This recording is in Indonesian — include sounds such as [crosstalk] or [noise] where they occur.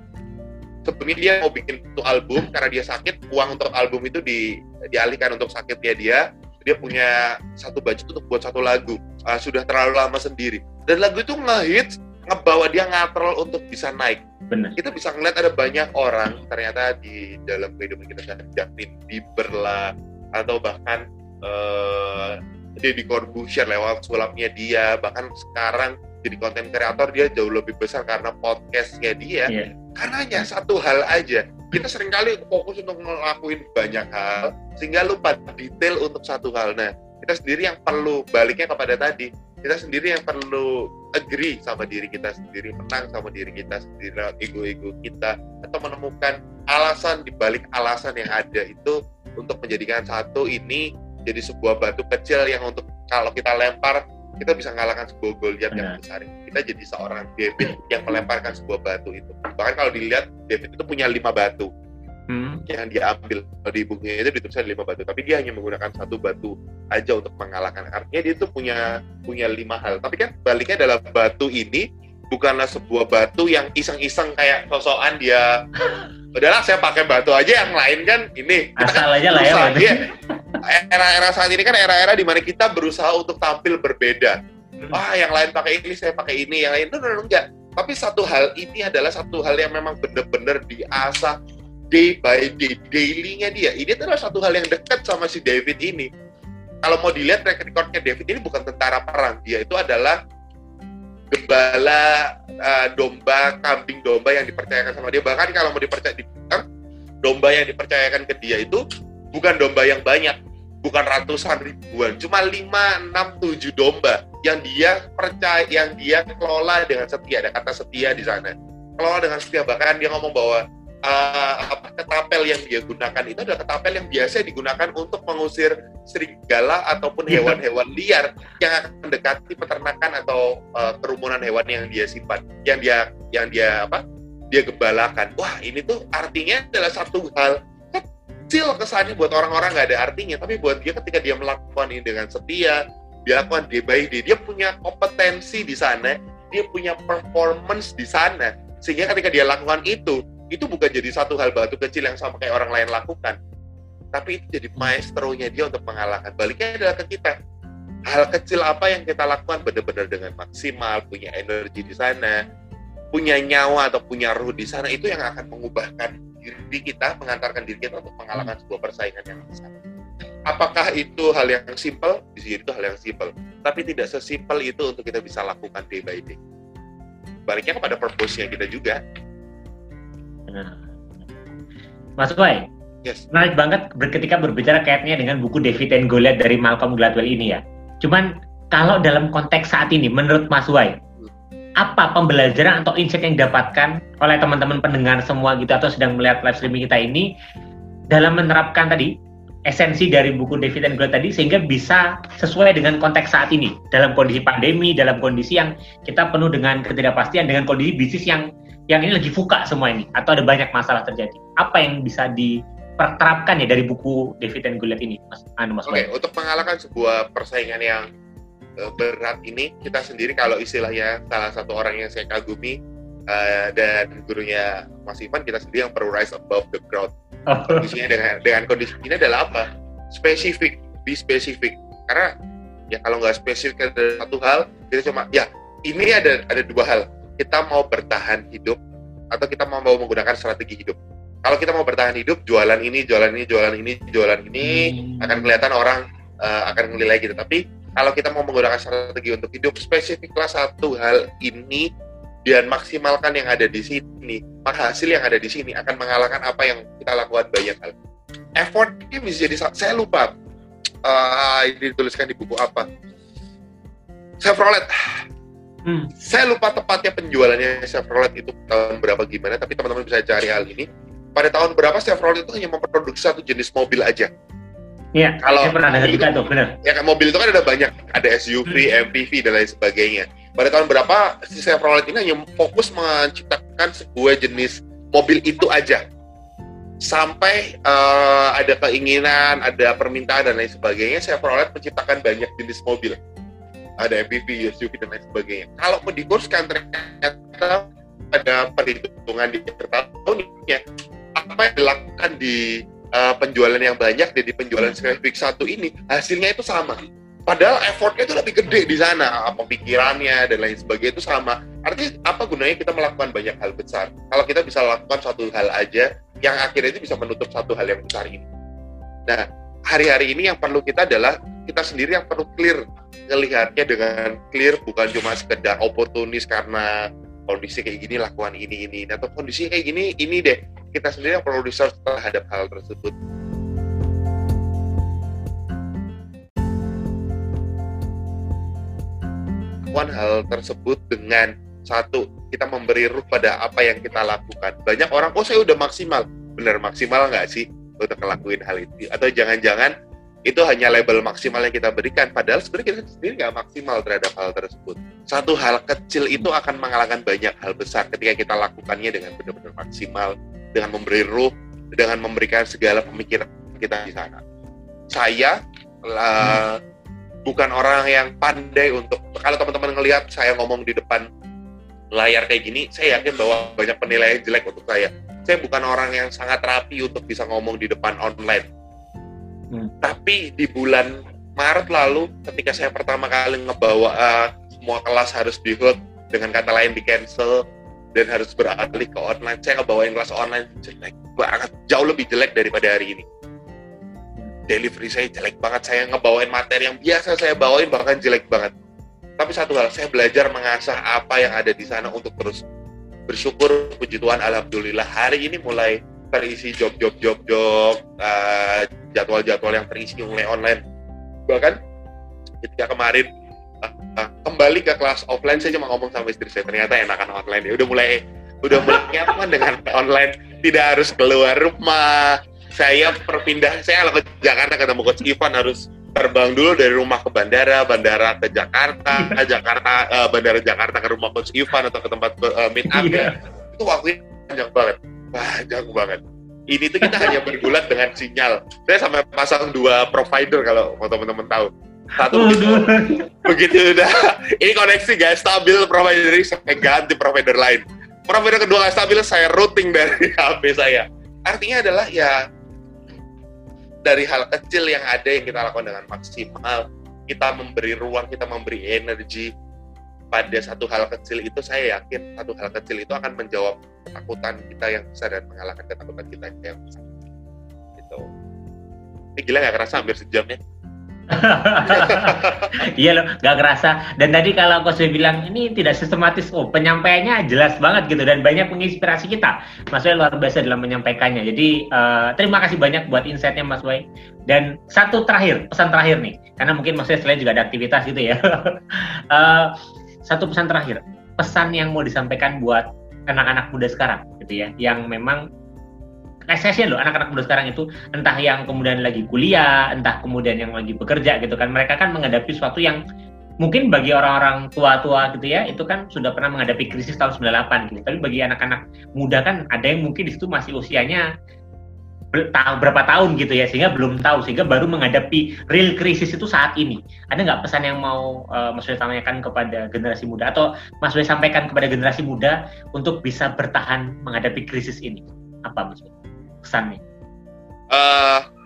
sebelumnya dia mau bikin satu album karena dia sakit uang untuk album itu di, dialihkan untuk sakitnya dia. Dia punya satu budget untuk buat satu lagu. Ah, sudah terlalu lama sendiri. Dan lagu itu ngehits ngebawa dia ngatrol untuk bisa naik. Benar. Kita bisa ngeliat ada banyak orang ternyata di dalam kehidupan kita Justin Bieber lah atau bahkan uh, Deddy Corbuzier lewat sulapnya dia. Bahkan sekarang jadi konten kreator dia jauh lebih besar karena podcastnya dia. Yeah. karena hanya satu hal aja. Kita sering kali fokus untuk ngelakuin banyak hal sehingga lupa detail untuk satu hal. Nah kita sendiri yang perlu baliknya kepada tadi. Kita sendiri yang perlu agree sama diri kita sendiri menang sama diri kita sendiri ego-ego kita atau menemukan alasan di balik alasan yang ada itu untuk menjadikan satu ini jadi sebuah batu kecil yang untuk kalau kita lempar kita bisa mengalahkan sebuah Goliat yang besar. Kita jadi seorang David yang melemparkan sebuah batu itu. Bahkan kalau dilihat David itu punya lima batu hmm. yang dia ambil kalau di bukunya itu dituliskan lima batu, tapi dia hanya menggunakan satu batu aja untuk mengalahkan. Artinya dia itu punya punya lima hal. Tapi kan baliknya adalah batu ini bukanlah sebuah batu yang iseng-iseng kayak sosokan dia. Udahlah saya pakai batu aja yang lain kan ini. Kita asal kan aja lah ya era-era saat ini kan era-era di mana kita berusaha untuk tampil berbeda. Hmm. ah yang lain pakai ini saya pakai ini yang lain. Itu enggak. Tapi satu hal ini adalah satu hal yang memang benar-benar diasah day by day dailynya dia. Ini adalah satu hal yang dekat sama si David ini. Kalau mau dilihat record recordnya David ini bukan tentara perang. Dia itu adalah gembala uh, domba kambing domba yang dipercayakan sama dia. Bahkan kalau mau dipercaya di domba yang dipercayakan ke dia itu bukan domba yang banyak bukan ratusan ribuan cuma lima enam tujuh domba yang dia percaya yang dia kelola dengan setia ada kata setia di sana. Kelola dengan setia bahkan dia ngomong bahwa uh, apa ketapel yang dia gunakan itu adalah ketapel yang biasa digunakan untuk mengusir serigala ataupun iya. hewan-hewan liar yang akan mendekati peternakan atau uh, kerumunan hewan yang dia simpan, yang dia yang dia apa? dia gembalakan. Wah, ini tuh artinya adalah satu hal kecil kesannya buat orang-orang nggak ada artinya, tapi buat dia ketika dia melakukan ini dengan setia, dia lakukan day by day, dia punya kompetensi di sana, dia punya performance di sana, sehingga ketika dia lakukan itu, itu bukan jadi satu hal batu kecil yang sama kayak orang lain lakukan. Tapi itu jadi maestronya dia untuk mengalahkan. Baliknya adalah ke kita. Hal kecil apa yang kita lakukan benar-benar dengan maksimal punya energi di sana punya nyawa atau punya ruh di sana itu yang akan mengubahkan diri kita mengantarkan diri kita untuk mengalahkan sebuah persaingan yang besar. Apakah itu hal yang simple bisa jadi itu hal yang simple tapi tidak sesimpel itu untuk kita bisa lakukan day by day. Baliknya kepada purpose-nya kita juga Mas Boy, yes. menarik banget ketika berbicara kaitnya dengan buku David and Goliath dari Malcolm Gladwell ini ya. Cuman kalau dalam konteks saat ini, menurut Mas Wai, apa pembelajaran atau insight yang didapatkan oleh teman-teman pendengar semua gitu atau sedang melihat live streaming kita ini dalam menerapkan tadi esensi dari buku David and Goliath tadi sehingga bisa sesuai dengan konteks saat ini dalam kondisi pandemi, dalam kondisi yang kita penuh dengan ketidakpastian, dengan kondisi bisnis yang yang ini lagi fuka semua ini atau ada banyak masalah terjadi. Apa yang bisa diterapkan ya dari buku David and Goliath ini, Mas Anu Mas. Oke, okay, untuk mengalahkan sebuah persaingan yang uh, berat ini, kita sendiri kalau istilahnya salah satu orang yang saya kagumi uh, dan gurunya Mas Ivan, kita sendiri yang perlu rise above the crowd. Oh. Kondisinya dengan dengan kondisi ini adalah apa? Spesifik, be spesifik. Karena ya kalau nggak spesifik ada satu hal, kita cuma ya ini ada ada dua hal kita mau bertahan hidup atau kita mau, menggunakan strategi hidup. Kalau kita mau bertahan hidup, jualan ini, jualan ini, jualan ini, jualan ini hmm. akan kelihatan orang uh, akan menilai gitu. Tapi kalau kita mau menggunakan strategi untuk hidup, spesifiklah satu hal ini dan maksimalkan yang ada di sini, maka hasil yang ada di sini akan mengalahkan apa yang kita lakukan banyak hal. Effort ini bisa jadi saya lupa uh, ini dituliskan di buku apa. Chevrolet Hmm. Saya lupa tepatnya penjualannya Chevrolet itu tahun berapa gimana, tapi teman-teman bisa cari hal ini. Pada tahun berapa Chevrolet itu hanya memproduksi satu jenis mobil aja. Iya, kalau saya pernah dengar juga tuh, benar. Ya kan mobil itu kan ada banyak, ada SUV, hmm. MPV dan lain sebagainya. Pada tahun berapa si Chevrolet ini hanya fokus menciptakan sebuah jenis mobil itu aja. Sampai uh, ada keinginan, ada permintaan dan lain sebagainya, Chevrolet menciptakan banyak jenis mobil ada MPV, SUV dan lain sebagainya. Kalau mau dikurskan ternyata ada perhitungan di tahunnya apa yang dilakukan di uh, penjualan yang banyak dan penjualan spesifik satu ini hasilnya itu sama. Padahal effortnya itu lebih gede di sana apa pikirannya dan lain sebagainya itu sama. Artinya apa gunanya kita melakukan banyak hal besar? Kalau kita bisa lakukan satu hal aja yang akhirnya itu bisa menutup satu hal yang besar ini. Nah hari-hari ini yang perlu kita adalah kita sendiri yang perlu clear melihatnya dengan clear bukan cuma sekedar oportunis karena kondisi kayak gini lakukan ini ini. Atau kondisi kayak gini ini deh. Kita sendiri yang perlu research terhadap hal tersebut. Lakukan hal tersebut dengan satu kita memberi ruh pada apa yang kita lakukan. Banyak orang oh saya udah maksimal. Benar maksimal nggak sih untuk ngelakuin hal itu. Atau jangan-jangan itu hanya label maksimal yang kita berikan. Padahal sebenarnya kita sendiri nggak maksimal terhadap hal tersebut. Satu hal kecil itu akan mengalahkan banyak hal besar ketika kita lakukannya dengan benar-benar maksimal dengan memberi ruh dengan memberikan segala pemikiran kita di sana. Saya uh, bukan orang yang pandai untuk kalau teman-teman ngelihat saya ngomong di depan layar kayak gini saya yakin bahwa banyak penilaian jelek untuk saya saya bukan orang yang sangat rapi untuk bisa ngomong di depan online Hmm. Tapi di bulan Maret lalu, ketika saya pertama kali ngebawa uh, semua kelas harus di hold, dengan kata lain di cancel dan harus beralih ke online, saya ngebawain kelas online jelek banget, jauh lebih jelek daripada hari ini. Delivery saya jelek banget, saya ngebawain materi yang biasa saya bawain bahkan jelek banget. Tapi satu hal, saya belajar mengasah apa yang ada di sana untuk terus bersyukur, puji Tuhan, Alhamdulillah. Hari ini mulai terisi job-job job-job uh, jadwal-jadwal yang terisi mulai online. Bahkan ketika kemarin uh, kembali ke kelas offline saya cuma ngomong sama istri saya ternyata enakan online ya. Udah mulai udah mulai nyaman dengan [laughs] online. Tidak harus keluar rumah. Saya perpindah saya ke Jakarta ketemu coach Ivan harus terbang dulu dari rumah ke bandara, bandara ke Jakarta, ke Jakarta, uh, bandara Jakarta ke rumah coach Ivan atau ke tempat uh, meet up. Yeah. Itu waktunya panjang banget. Panjang banget. Ini tuh kita hanya bergulat dengan sinyal. Saya sampai pasang dua provider kalau teman-teman tahu. Satu begitu, begitu udah. Ini koneksi guys. Stabil provider ini. Saya ganti provider lain. Provider kedua gak stabil saya routing dari [laughs] HP saya. Artinya adalah ya dari hal kecil yang ada yang kita lakukan dengan maksimal kita memberi ruang kita memberi energi pada satu hal kecil itu saya yakin satu hal kecil itu akan menjawab ketakutan kita yang besar dan mengalahkan ketakutan kita yang besar. Gitu. Ini gila nggak kerasa hampir sejam ya? [laughs] iya loh, nggak kerasa. Dan tadi kalau aku sudah bilang ini tidak sistematis, oh penyampaiannya jelas banget gitu dan banyak menginspirasi kita. Mas Wei luar biasa dalam menyampaikannya. Jadi uh, terima kasih banyak buat insightnya Mas Wei. Dan satu terakhir, pesan terakhir nih, karena mungkin Mas Wei selain juga ada aktivitas gitu ya. uh, [laughs] satu pesan terakhir, pesan yang mau disampaikan buat anak-anak muda sekarang gitu ya, yang memang saya loh anak-anak muda sekarang itu. Entah yang kemudian lagi kuliah, entah kemudian yang lagi bekerja gitu kan, mereka kan menghadapi sesuatu yang mungkin bagi orang-orang tua-tua gitu ya, itu kan sudah pernah menghadapi krisis tahun 98 gitu. Tapi bagi anak-anak muda kan ada yang mungkin di situ masih usianya berapa tahun gitu ya sehingga belum tahu sehingga baru menghadapi real krisis itu saat ini. Ada nggak pesan yang mau uh, Mas Wei sampaikan kepada generasi muda atau Mas Wei sampaikan kepada generasi muda untuk bisa bertahan menghadapi krisis ini? Apa Mas pesannya? Uh,